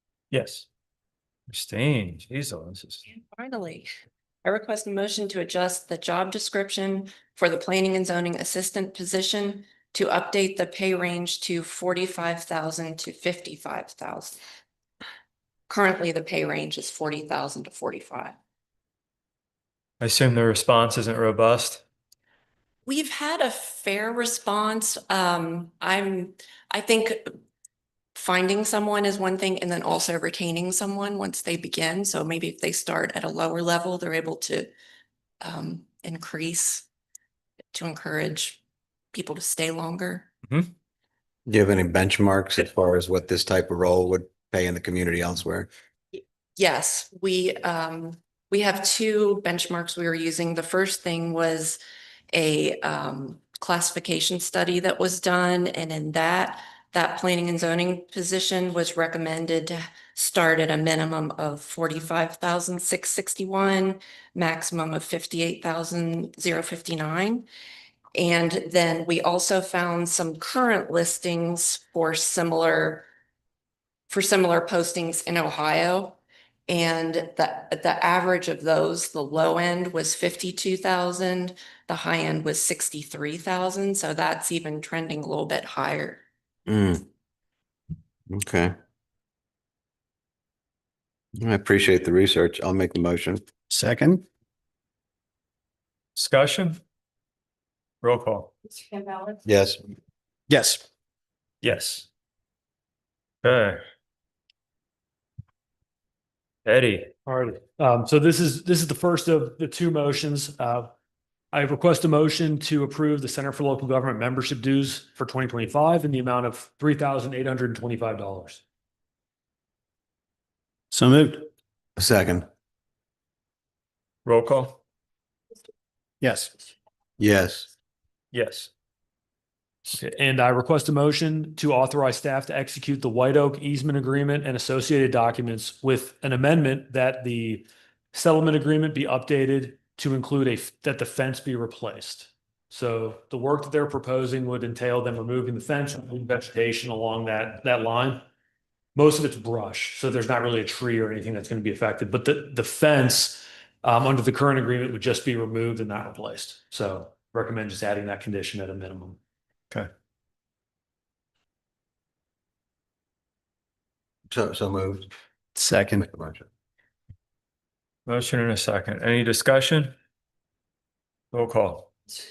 Yes. Christine, geez, oh, this is, And Finally, I request a motion to adjust the job description for the planning and zoning assistant position to update the pay range to forty-five thousand to fifty-five thousand. Currently, the pay range is forty thousand to forty-five. I assume the response isn't robust. We've had a fair response. Um, I'm, I think finding someone is one thing and then also retaining someone once they begin. So maybe if they start at a lower level, they're able to um, increase to encourage people to stay longer. Do you have any benchmarks as far as what this type of role would pay in the community elsewhere? Yes, we, um, we have two benchmarks we were using. The first thing was a, um, classification study that was done. And in that, that planning and zoning position was recommended to start at a minimum of forty-five thousand, six sixty-one, maximum of fifty-eight thousand, zero fifty-nine. And then we also found some current listings for similar, for similar postings in Ohio. And the, the average of those, the low end was fifty-two thousand, the high end was sixty-three thousand, so that's even trending a little bit higher. Hmm. Okay. I appreciate the research. I'll make the motion. Second. Discussion? Roll call. Yes. Yes. Yes. Okay. Eddie, All right, um, so this is, this is the first of the two motions. Uh, I request a motion to approve the Center for Local Government membership dues for twenty twenty-five in the amount of three thousand eight hundred and twenty-five dollars. So moved. Second, roll call. Yes. yes. Yes. And I request a motion to authorize staff to execute the White Oak easement agreement and associated documents with an amendment that the settlement agreement be updated to include a, that the fence be replaced. So the work that they're proposing would entail them removing the fence and putting vegetation along that, that line. Most of it's brush, so there's not really a tree or anything that's going to be affected, but the, the fence um, under the current agreement would just be removed and not replaced. So recommend just adding that condition at a minimum. So, so moved. Second. Make the motion. Motion and a second. Any discussion? Roll call.